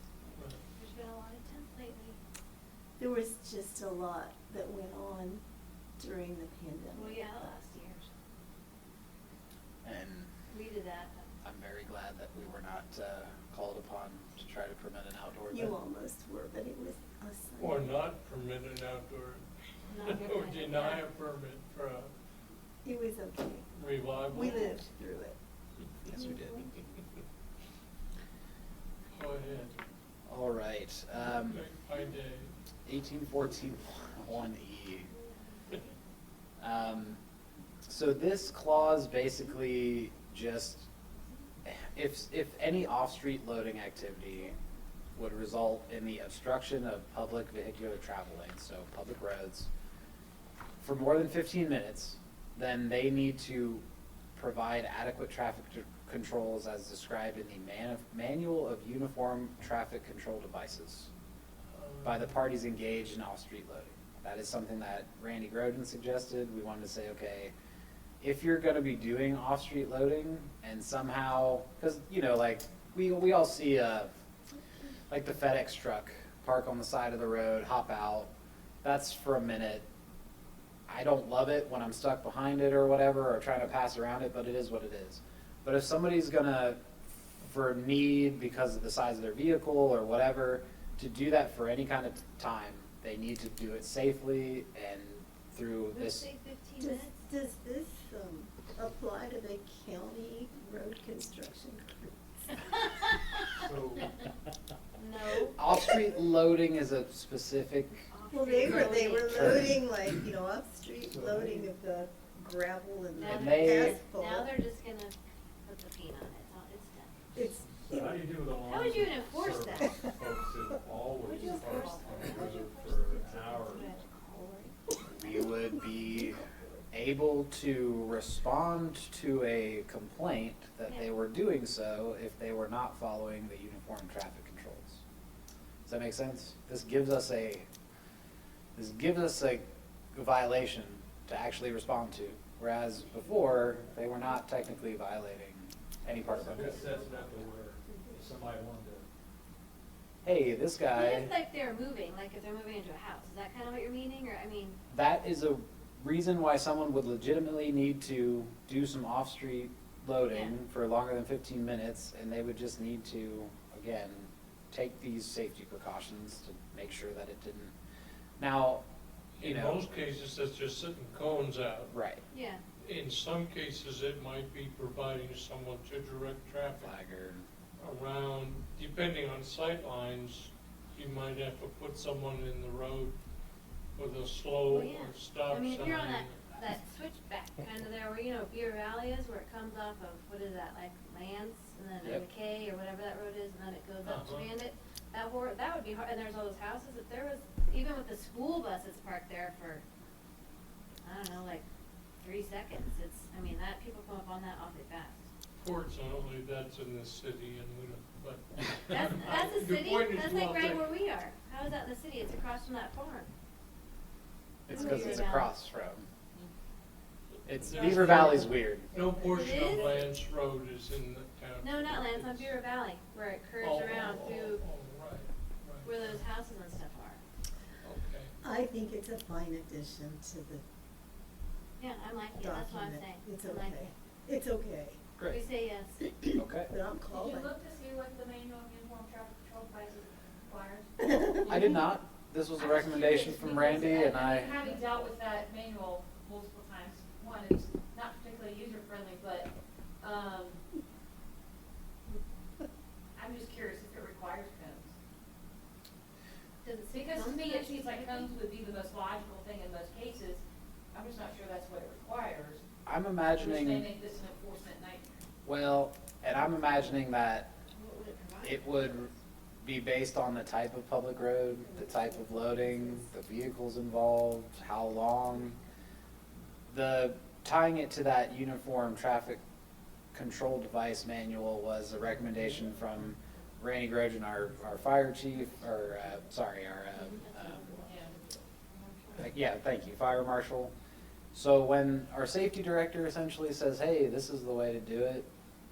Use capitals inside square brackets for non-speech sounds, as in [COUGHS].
Right. There's been a lot of temp lately. There was just a lot that went on during the pandemic. Well, yeah, last year's. And We did that. I'm very glad that we were not uh, called upon to try to permit an outdoor event. You almost were, but it was a Sunday. Or not permit an outdoor, Not [LAUGHS] or good. deny a permit for a It was okay. revival. We lived through it. Yes, [LAUGHS] we did. Go ahead. All right. Um, By day. 1814 1E. Um, so this clause basically just, if, if any off-street loading activity would result in the obstruction of public vehicular travel lanes, so public roads, for more than fifteen minutes, then they need to provide adequate traffic c- controls as described in the man, manual of uniform traffic control devices by the parties engaged in off-street loading. That is something that Randy Groden suggested. We wanted to say, okay, if you're gonna be doing off-street loading and somehow, cause you know, like, we, we all see, uh, like the FedEx truck park on the side of the road, hop out. That's for a minute. I don't love it when I'm stuck behind it or whatever, or trying to pass around it, but it is what it is. But if somebody's gonna, for need because of the size of their vehicle or whatever, to do that for any kind of time, they need to do it safely and through Would you this. say fifteen Does, minutes? [LAUGHS] does this, um, apply to the county road construction? [LAUGHS] [LAUGHS] crews? No. [LAUGHS] Off-street loading is a specific, Well, they were, they were loading Loading. like, you know, off-street loading of the gravel and Now And they're, they- just- now asphalt. they're just gonna put the paint on it. It's all- It's done. It's, So how do you do the lawns? How would you enforce that? [LAUGHS] Folks that always you park enforce on that? the road for hours. we would be able to respond to a complaint that they were doing so if they were not following the uniform traffic controls. Does that make sense? This gives us a, this gives us a violation to actually respond to, whereas before, they were not technically violating any part of our I code. guess that's not the word, if somebody wanted to. Hey, this guy. What if like they're moving, like if they're moving into a house? Is that kind of what you're meaning? Or, I mean, that is a reason why someone would legitimately need to do some off-street loading Yeah. for longer than fifteen minutes, and they would just need to, again, take these safety precautions to make sure that it didn't. Now, you In know- most cases, that's just sitting cones out. right, yeah. In some cases, it might be providing someone to direct traffic flagger, around, depending on sight lines, you might have to put someone in the road with a slow Well, or Oh, yeah. stop sign. I mean, if you're on that, that switchback kind of there, where, you know, Beer Valley is, where it comes off of, what is that, like Lance, and then Yep. McKay, or whatever that road is, and then it goes up to Uh-huh. Bandit. That wor, that would be hard, and there's all those houses, if there was, even with the school buses parked there for, I don't know, like, three seconds, it's, I mean, that, people come up on that awfully fast. Fortunately, that's in the city and we don't, but. [LAUGHS] [LAUGHS] That's, that's a Your city, point is that's well like right taken. where we are, how is that in the city, it's across from that farm. it's Oh, cause Beaver it's Valley. across from, it's, That's Beaver not- Valley's weird. No portion It of is? Lance Road is in the town. No, not Lance, on It's- Beer Valley, where it Oh, curves around oh, oh, through oh, right, right. where those houses and stuff are. Okay. I think it's a fine addition to the Yeah, I'm like it, that's what I'm document. saying. It's I'm like okay. it. It's okay, We Great, say yes. [COUGHS] okay. but I'm Did you calling. look to see what the manual of uniform traffic control devices requires? I did not, this was a recommendation from Randy and I. Having dealt with that manual multiple times, one, it's not particularly user-friendly, but, um, I'm just curious if it requires cones. Does it say Because to thumbs me, down? it seems like cones would be the most logical thing in most cases. I'm just not sure that's what it requires. I'm Which imagining. may make this an enforcement nightmare. Well, and I'm imagining that What would it provide? it would be based on the type of public road, the type of loading, the vehicles involved, how long. The, tying it to that uniform traffic control device manual was a recommendation from Randy Grogan, our, our fire chief, or, uh, sorry, our, um, um, like, yeah, thank you, fire marshal. So when our safety director essentially says, hey, this is the way to do it,